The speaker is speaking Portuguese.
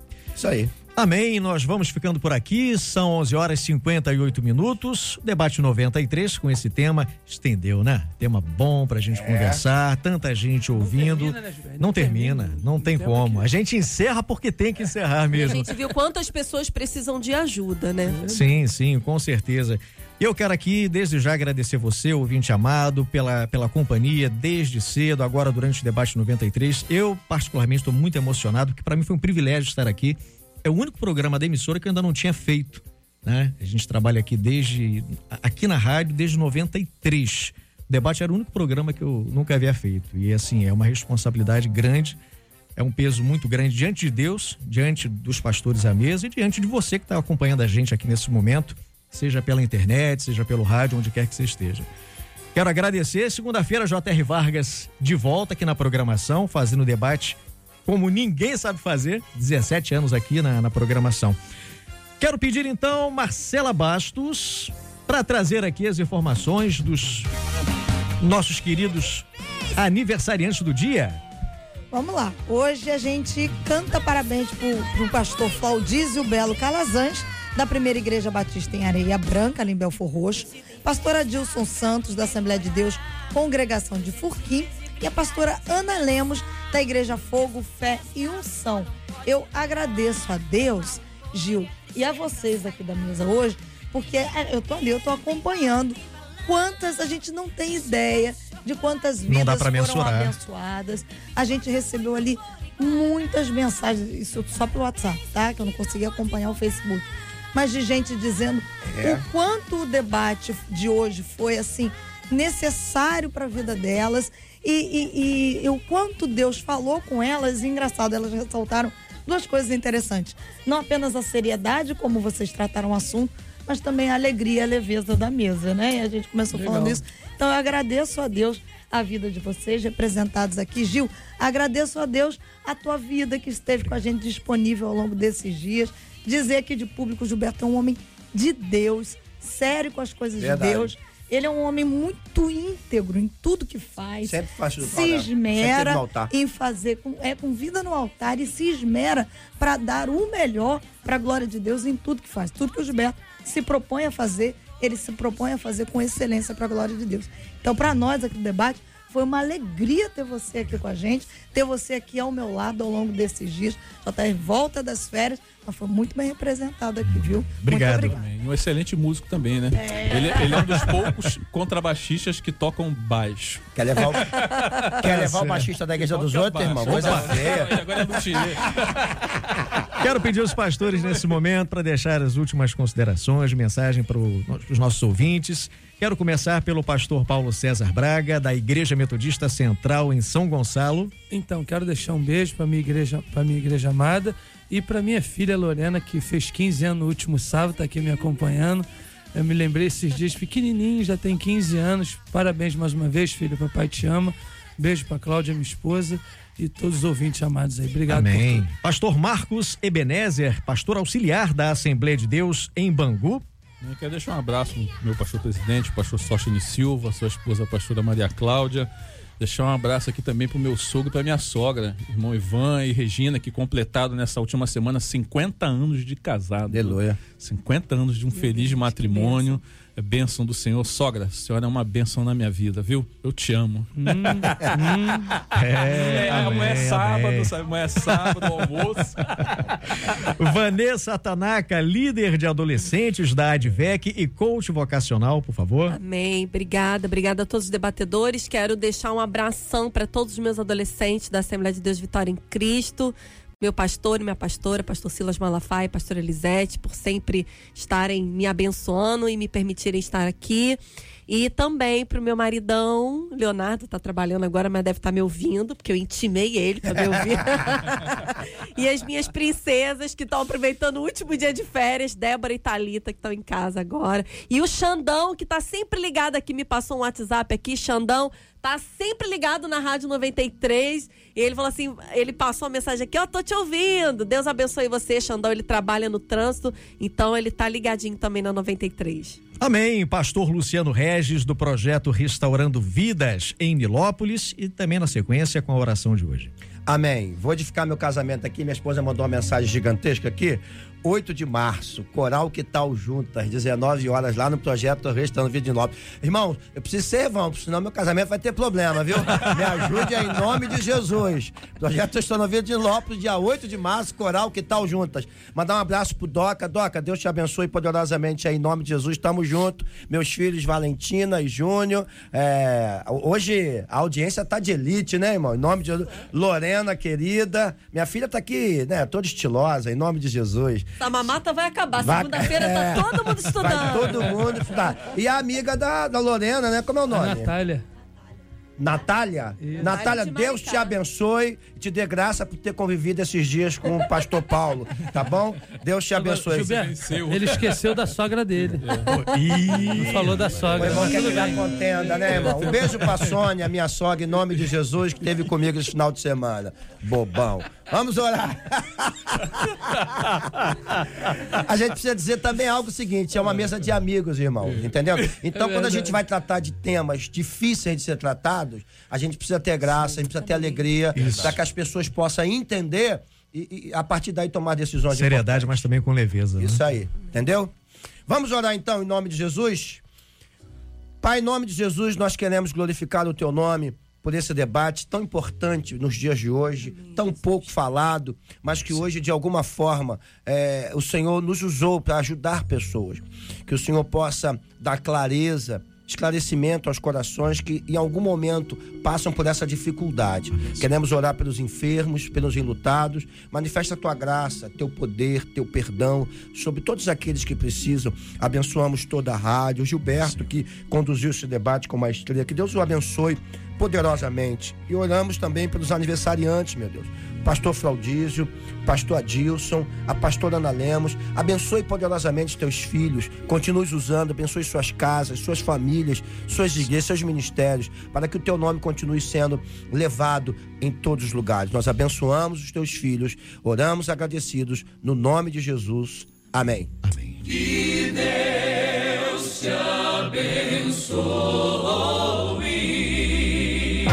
Isso aí. Amém. Nós vamos ficando por aqui. São 11 horas e 58 minutos. Debate 93 com esse tema estendeu, né? Tema bom pra gente é. conversar. Tanta gente ouvindo. Não termina, né, não, não termina, termina. Não tem como. A gente encerra porque tem que encerrar mesmo. a gente viu quantas pessoas precisam de ajuda, né? Sim, sim, com certeza. Eu quero aqui, desde já, agradecer você, ouvinte amado, pela, pela companhia desde cedo, agora durante o debate 93. Eu, particularmente, estou muito emocionado, porque para mim foi um privilégio estar aqui é o único programa da emissora que eu ainda não tinha feito. Né? A gente trabalha aqui desde. aqui na rádio desde 93. O debate era o único programa que eu nunca havia feito. E assim, é uma responsabilidade grande, é um peso muito grande diante de Deus, diante dos pastores à mesa e diante de você que está acompanhando a gente aqui nesse momento, seja pela internet, seja pelo rádio, onde quer que você esteja. Quero agradecer. Segunda-feira, J.R. Vargas de volta aqui na programação, fazendo o debate como ninguém sabe fazer, 17 anos aqui na, na programação. Quero pedir então Marcela Bastos para trazer aqui as informações dos nossos queridos aniversariantes do dia. Vamos lá. Hoje a gente canta parabéns para o pastor Flaudísio Belo Calazans, da Primeira Igreja Batista em Areia Branca, ali em Belfor Roxo. Pastor Adilson Santos, da Assembleia de Deus, Congregação de Furquim. E a pastora Ana Lemos, da Igreja Fogo, Fé e Unção. Eu agradeço a Deus, Gil, e a vocês aqui da mesa hoje, porque é, eu tô ali, eu tô acompanhando quantas a gente não tem ideia de quantas vidas foram mensurar. abençoadas. A gente recebeu ali muitas mensagens, isso só pelo WhatsApp, tá? Que eu não consegui acompanhar o Facebook. Mas de gente dizendo é. o quanto o debate de hoje foi assim necessário para a vida delas e, e, e, o quanto Deus falou com elas, e engraçado, elas ressaltaram duas coisas interessantes. Não apenas a seriedade, como vocês trataram o assunto, mas também a alegria e a leveza da mesa, né? E a gente começou Legal. falando isso. Então eu agradeço a Deus a vida de vocês representados aqui. Gil, agradeço a Deus a tua vida que esteve com a gente disponível ao longo desses dias. Dizer aqui de público, Gilberto é um homem de Deus, sério com as coisas Verdade. de Deus ele é um homem muito íntegro em tudo que faz. Sempre faz Se esmera em fazer, com, é com vida no altar e se esmera para dar o melhor para a glória de Deus em tudo que faz. Tudo que o Gilberto se propõe a fazer, ele se propõe a fazer com excelência para a glória de Deus. Então, para nós aqui do debate, foi uma alegria ter você aqui com a gente, ter você aqui ao meu lado ao longo desses dias. Já está em volta das férias, mas foi muito bem representado aqui, viu? Obrigado. Muito obrigado. Um excelente músico também, né? É. Ele, ele, é um dos poucos contrabaixistas que tocam baixo. Quer levar o, quer levar o baixista da igreja dos outros, irmão? Coisa feia. Agora é Quero pedir aos pastores nesse momento para deixar as últimas considerações, mensagem para os nossos ouvintes. Quero começar pelo pastor Paulo César Braga, da Igreja Metodista Central em São Gonçalo. Então, quero deixar um beijo para minha igreja, para minha igreja amada e para minha filha Lorena, que fez 15 anos no último sábado, está aqui me acompanhando. Eu me lembrei esses dias pequenininho, já tem 15 anos. Parabéns mais uma vez, filha. Papai te ama. Beijo para Cláudia, minha esposa, e todos os ouvintes amados aí. Obrigado. Amém. Pastor Marcos Ebenezer, pastor auxiliar da Assembleia de Deus em Bangu. Eu quero deixar um abraço pro meu pastor presidente, pastor Sóstene Silva, sua esposa, a pastora Maria Cláudia. Deixar um abraço aqui também pro meu sogro e pra minha sogra, irmão Ivan e Regina, que completaram nessa última semana 50 anos de casado. Aleluia. 50 anos de um feliz matrimônio. É bênção do Senhor. Sogra, a senhora é uma bênção na minha vida, viu? Eu te amo. Hum, hum. É, é, amanhã é sábado, sabe? Amanhã é sábado, almoço. Vanessa Tanaka, líder de adolescentes da Advec e coach vocacional, por favor. Amém. Obrigada, obrigada a todos os debatedores. Quero deixar um abração para todos os meus adolescentes da Assembleia de Deus Vitória em Cristo meu pastor e minha pastora, pastor Silas Malafaia pastor Elisete, por sempre estarem me abençoando e me permitirem estar aqui. E também pro meu maridão, Leonardo, tá trabalhando agora, mas deve estar tá me ouvindo, porque eu intimei ele para me ouvir. e as minhas princesas que estão aproveitando o último dia de férias, Débora e Talita que estão em casa agora. E o Xandão, que tá sempre ligado aqui, me passou um WhatsApp aqui, Xandão, tá sempre ligado na Rádio 93. E ele falou assim: ele passou uma mensagem aqui, ó, oh, tô te ouvindo. Deus abençoe você, Xandão. Ele trabalha no trânsito, então ele tá ligadinho também na 93. Amém. Pastor Luciano Regis, do projeto Restaurando Vidas em Nilópolis, e também na sequência com a oração de hoje. Amém. Vou edificar meu casamento aqui. Minha esposa mandou uma mensagem gigantesca aqui. 8 de março, Coral Que Tal Juntas, 19 horas, lá no projeto Restando Vida de Nobre. Irmãos, eu preciso ser vão, senão meu casamento vai ter problema, viu? Me ajude em nome de Jesus. Projeto Restando Vida de Lopes, dia 8 de março, Coral Que Tal Juntas. Mandar um abraço pro Doca. Doca, Deus te abençoe poderosamente aí, em nome de Jesus. Tamo junto. Meus filhos, Valentina e Júnior. É, hoje a audiência tá de elite, né, irmão? Em nome de Jesus. Lorena, querida. Minha filha tá aqui, né, toda estilosa, em nome de Jesus. A mamata vai acabar. Segunda-feira tá é, tá todo mundo estudando. Vai todo mundo estudar. E a amiga da, da Lorena, né? Como é o nome? A Natália. Natália? Isso. Natália, Deus te abençoe e te dê graça por ter convivido esses dias com o pastor Paulo, tá bom? Deus te abençoe. Gilberto, ele esqueceu da sogra dele. É. Não falou da sogra. O irmão quer que dar contenda, né, irmão? Um beijo pra Sônia, minha sogra, em nome de Jesus, que esteve comigo esse final de semana. Bobão. Vamos orar. a gente precisa dizer também algo seguinte: é uma mesa de amigos, irmão. Entendeu? Então, quando a gente vai tratar de temas difíceis de ser tratados, a gente precisa ter graça, a gente precisa ter alegria, para que as pessoas possam entender e, e, a partir daí tomar decisões. Seriedade, mas também com leveza. Né? Isso aí, entendeu? Vamos orar então em nome de Jesus? Pai, em nome de Jesus, nós queremos glorificar o teu nome por esse debate tão importante nos dias de hoje, tão pouco falado, mas que hoje, de alguma forma, é, o Senhor nos usou para ajudar pessoas. Que o Senhor possa dar clareza, esclarecimento aos corações que em algum momento passam por essa dificuldade. Queremos orar pelos enfermos, pelos enlutados. Manifesta a tua graça, teu poder, teu perdão sobre todos aqueles que precisam. Abençoamos toda a rádio. O Gilberto, que conduziu esse debate com maestria. Que Deus o abençoe poderosamente. E oramos também pelos aniversariantes, meu Deus. Pastor Fraudísio, Pastor Adilson, a pastora Ana Lemos. Abençoe poderosamente teus filhos. Continue usando, abençoe suas casas, suas famílias, suas igrejas, seus ministérios, para que o teu nome continue sendo levado em todos os lugares. Nós abençoamos os teus filhos, oramos agradecidos no nome de Jesus. Amém. Amém. Que Deus te abençoe.